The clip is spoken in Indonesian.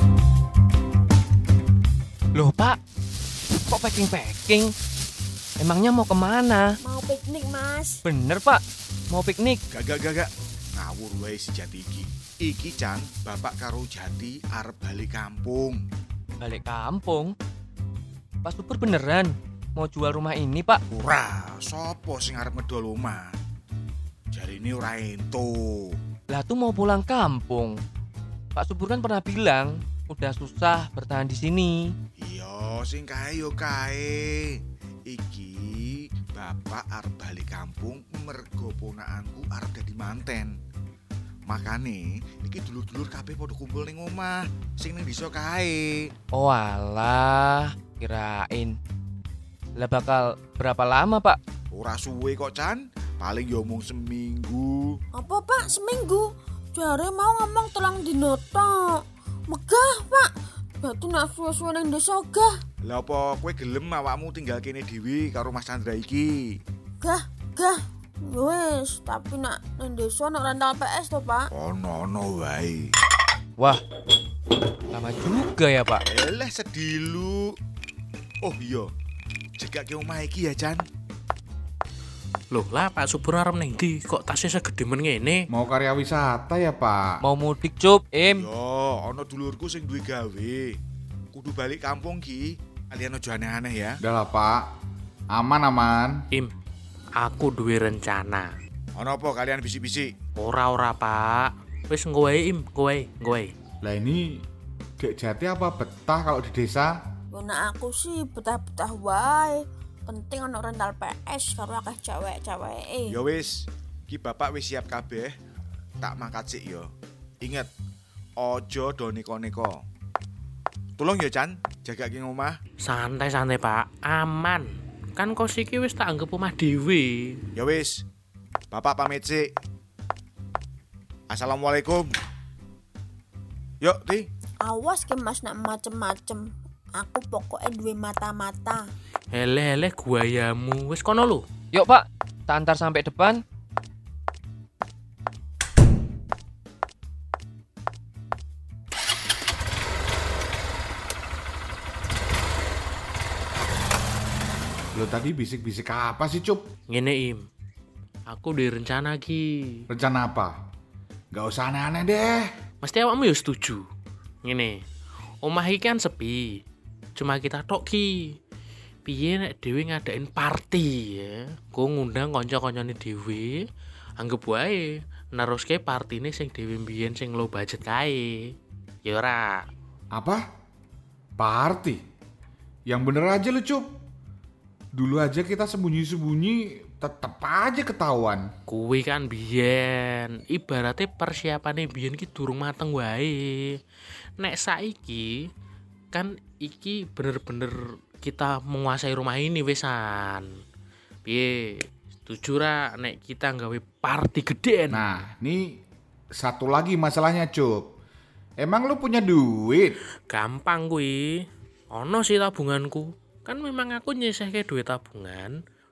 Loh pak, kok packing-packing? Emangnya mau ke mana? Mau piknik, Mas. Bener pak, mau piknik. Gagak gagak ngawur wae si Jati iki. Iki Chan, bapak karo Jati arep balik kampung. Balik kampung. Pak Super beneran mau jual rumah ini pak? Ora, sopo sing arep ngedol omah? Jari ini ora ento. Lah tuh mau pulang kampung. Pak Subur kan pernah bilang udah susah bertahan di sini. Iya, sing kae yo kae. Iki bapak arep balik kampung mergo ponakanku arep dadi manten. Makane iki dulur-dulur kabeh padha kumpul ning omah. Sing ning desa kae. Oh alah, kirain. Lah bakal berapa lama pak? Ora suwe kok, Chan. Paling yo mung seminggu. Apa, Pak? Seminggu? Jare mau ngomong tulang dino tok. Megah, Pak. Batu nak suwe-suwe nang desa gah. Lah apa kowe gelem awakmu tinggal kene dhewe karo Mas Chandra iki? Gah, gah. Wes, tapi nak nang desa nak rental PS to, Pak. Ono-ono wae. Wah, lama juga ya pak. Eleh sedilu. Oh iya. Jegake omah iki ya, Chan. Loh lah Pak Subur arep ning ndi? Kok tasnya segede men ngene? Mau karya wisata ya pak? Mau mudik cup, Im. Yo, ono dulurku sing duwe gawe. Kudu balik kampung ki. Kalian aja aneh-aneh ya. Udah lah pak, aman aman. Im, aku duwe rencana. Ono apa kalian bisik-bisik? Ora-ora Pak. Wis nggo wae Im, nggo wae, nggo wae. Lah ini Dek Jati apa betah kalau di desa? Nak aku sih betah-betah wae. Penting ono rental PS karo akeh cewek-cewek. Ya wis, ki bapak wis siap kabeh. Tak mangkat sik yo. Ingat, ojo do neko-neko. Tolong ya Chan, jaga ki omah. Santai-santai Pak, aman. Kan kos iki wis tak anggap omah dhewe. Ya wis. Bapak pamit sik. Assalamualaikum. Yuk, Ti. Awas ke Mas nak macem-macem. Aku pokoknya duwe mata-mata. Hele-hele guayamu. Wis kono lho. Yuk pak, tak antar sampai depan. Lo tadi bisik-bisik apa sih Cup? Ngene Im. Aku duwe rencana ki. Rencana apa? Gak usah aneh-aneh deh. Mesti awakmu ya setuju. Ngene. Omah iki kan sepi. Cuma kita tok ki. Piye nek dhewe ngadain party ya. Ku ngundang kanca-kancane dhewe. Anggap wae neruske partine sing dhewe mbiyen sing low budget kae. Ya ora. Apa? Party? Yang bener aja lu Cup. Dulu aja kita sembunyi-sembunyi tetep aja ketahuan. Kuwi kan biyen, ibaratnya persiapane biyen ki durung mateng wae. Nek saiki kan iki bener-bener kita menguasai rumah ini wesan. Piye? Setuju ra nek kita nggawe party gedean? Nah, ini satu lagi masalahnya Cup. Emang lu punya duit? gampang kuwi. Ono sih tabunganku. Kan memang aku nyisihke duit tabungan